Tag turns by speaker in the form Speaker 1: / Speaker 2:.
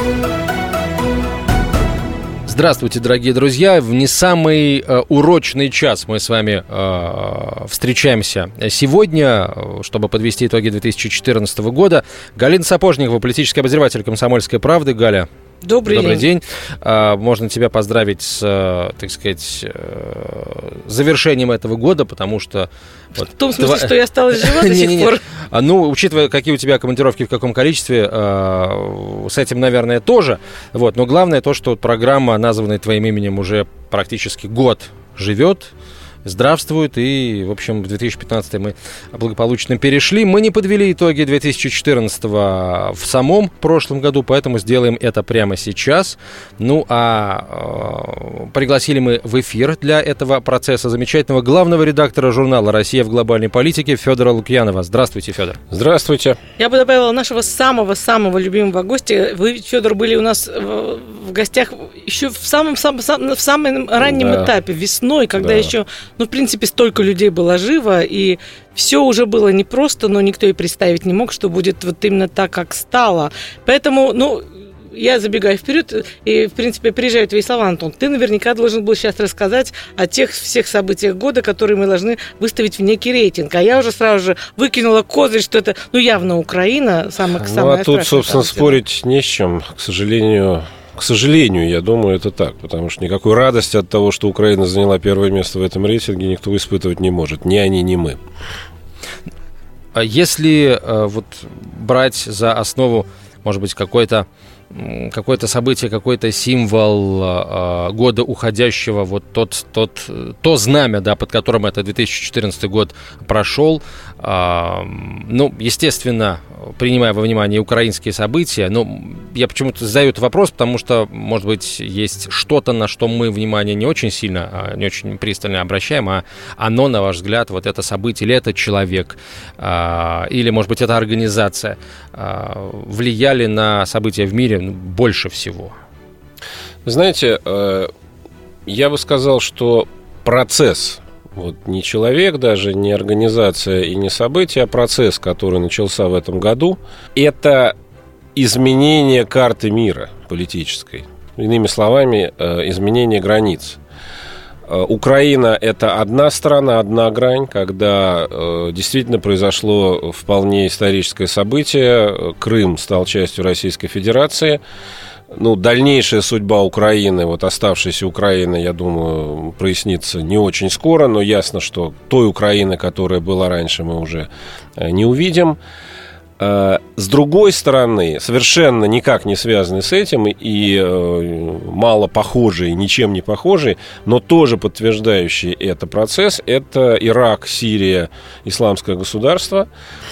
Speaker 1: Здравствуйте, дорогие друзья. В не самый э, урочный час мы с вами э, встречаемся сегодня, чтобы подвести итоги 2014 года. Галина Сапожникова, политический обозреватель «Комсомольской правды». Галя,
Speaker 2: Добрый,
Speaker 1: Добрый
Speaker 2: день.
Speaker 1: день. А, Можно тебя поздравить с, э, так сказать, э, завершением этого года, потому что... вот
Speaker 2: В том смысле,
Speaker 1: тва-
Speaker 2: что я осталась жива до сих пор.
Speaker 1: А, Ну, учитывая, какие у тебя командировки, в каком количестве, э, с этим, наверное, тоже. Вот. Но главное то, что программа, названная твоим именем, уже практически год живет здравствует. И, в общем, в 2015 мы благополучно перешли. Мы не подвели итоги 2014 в самом прошлом году, поэтому сделаем это прямо сейчас. Ну, а э, пригласили мы в эфир для этого процесса замечательного главного редактора журнала «Россия в глобальной политике» Федора Лукьянова. Здравствуйте, Федор.
Speaker 3: Здравствуйте.
Speaker 2: Я бы добавила нашего самого-самого любимого гостя. Вы, Федор, были у нас в, в гостях еще в самом, самом, самом- в самом раннем
Speaker 3: Да.
Speaker 2: этапе, весной, когда
Speaker 3: Да.
Speaker 2: еще, ну, в принципе, столько людей было живо, и все уже было непросто, но никто и представить не мог, что будет вот именно так, как стало. Поэтому, ну, я забегаю вперед, и, в принципе, приезжаю твои слова, Антон. Ты наверняка должен был сейчас рассказать о тех всех событиях года, которые мы должны выставить в некий рейтинг. А я уже сразу же выкинула козырь, что это, ну, явно Украина, самая,
Speaker 3: Ну,
Speaker 2: самая
Speaker 3: а тут, собственно, спорить не с чем. К сожалению, к сожалению, я думаю, это так. Потому что никакой радости от того, что Украина заняла первое место в этом рейтинге, никто испытывать не может. Ни они, ни мы.
Speaker 1: А Если э, вот брать за основу, может быть, какой-то м, какое-то событие, какой-то символ э, года уходящего, вот тот, тот, э, то знамя, да, под которым этот 2014 год прошел, ну, естественно, принимая во внимание украинские события, ну, я почему-то задаю этот вопрос, потому что, может быть, есть что-то, на что мы внимание не очень сильно, а, не очень пристально обращаем, а оно, на ваш взгляд, вот это событие, или это человек, а, или, может быть, эта организация а, влияли на события в мире ну, больше всего?
Speaker 3: Знаете, э, я бы сказал, что процесс, вот не человек даже, не организация и не событие, а процесс, который начался в этом году, это изменение карты мира политической. Иными словами, э, изменение границ. Э, Украина – это одна страна, одна грань, когда э, действительно произошло вполне историческое событие. Крым стал частью Российской Федерации. Ну, дальнейшая судьба Украины, вот оставшейся Украины, я думаю, прояснится не очень скоро, но ясно, что той Украины, которая была раньше, мы уже э, не увидим. Э, С другой стороны, совершенно никак не связанный с этим и э, мало похожий, ничем не похожий, но тоже подтверждающий это процесс, это Ирак, Сирия, Исламское государство.